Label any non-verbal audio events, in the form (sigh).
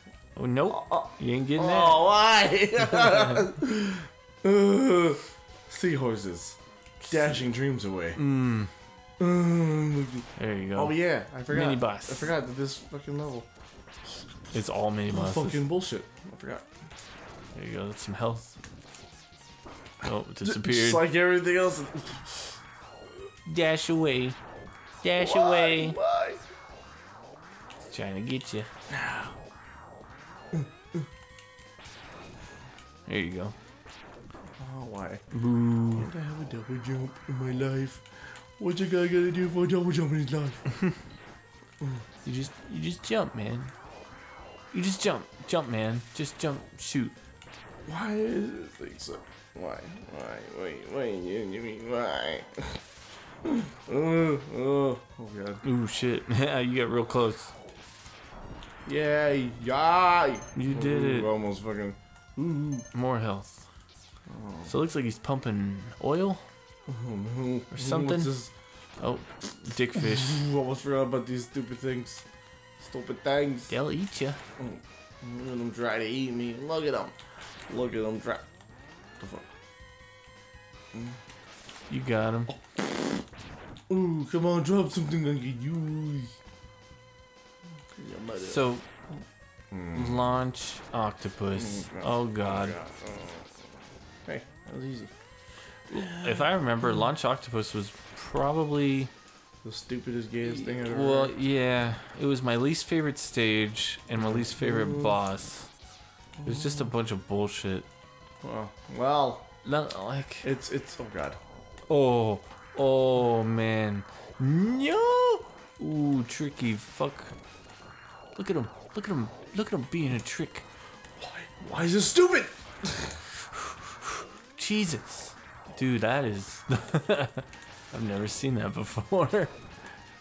Oh, nope. You ain't getting that. Oh, why? uh, (laughs) seahorses. Dashing dreams away. Mm, Mm. there you go. Oh yeah, I forgot. Mini bus. I forgot that this fucking level. It's all mini bosses. Fucking bullshit. I forgot. There you go. That's some health. Oh, it disappeared. Just like everything else. Dash away. Dash Why? away. Why? It's trying to get you. There you go. Oh, why? Boo. Can't I have a double jump in my life? What's a guy gotta do for a double jump in his life? (laughs) Mm. You just you just jump, man. You just jump. Jump, man. Just jump. Shoot. Why is it thing so? Why? Why? Wait, wait, you, you mean why? (laughs) oh, oh, oh god. Ooh, shit. (laughs) you got real close. Yay! Yay! You oh, did Ooh, it. Almost fucking. Ooh. More health. Oh. So it looks like he's pumping oil Oh or something. Oh, dickfish. (laughs) Almost forgot about these stupid things. Stupid things. They'll eat you. Mm. Look at them try to eat me. Look at them. Look at them try. The fuck? Mm. You got him. Ooh, come on, drop something I can use. Your Launch octopus. Mm, Oh god. Oh. Hey, that was easy. If I remember, launch octopus was probably The stupidest, gayest thing I've ever well, heard. yeah. It was my least favorite stage and my least favorite boss. It was just a bunch of bullshit. Well, well, Not like it's, it's, oh god. oh oh man no ooh tricky fuck. Look at him! Look at him! Look at him being a trick. Why? Why is this stupid? (sighs) Jesus. Dude, that is. (laughs) I've never seen that before. (laughs)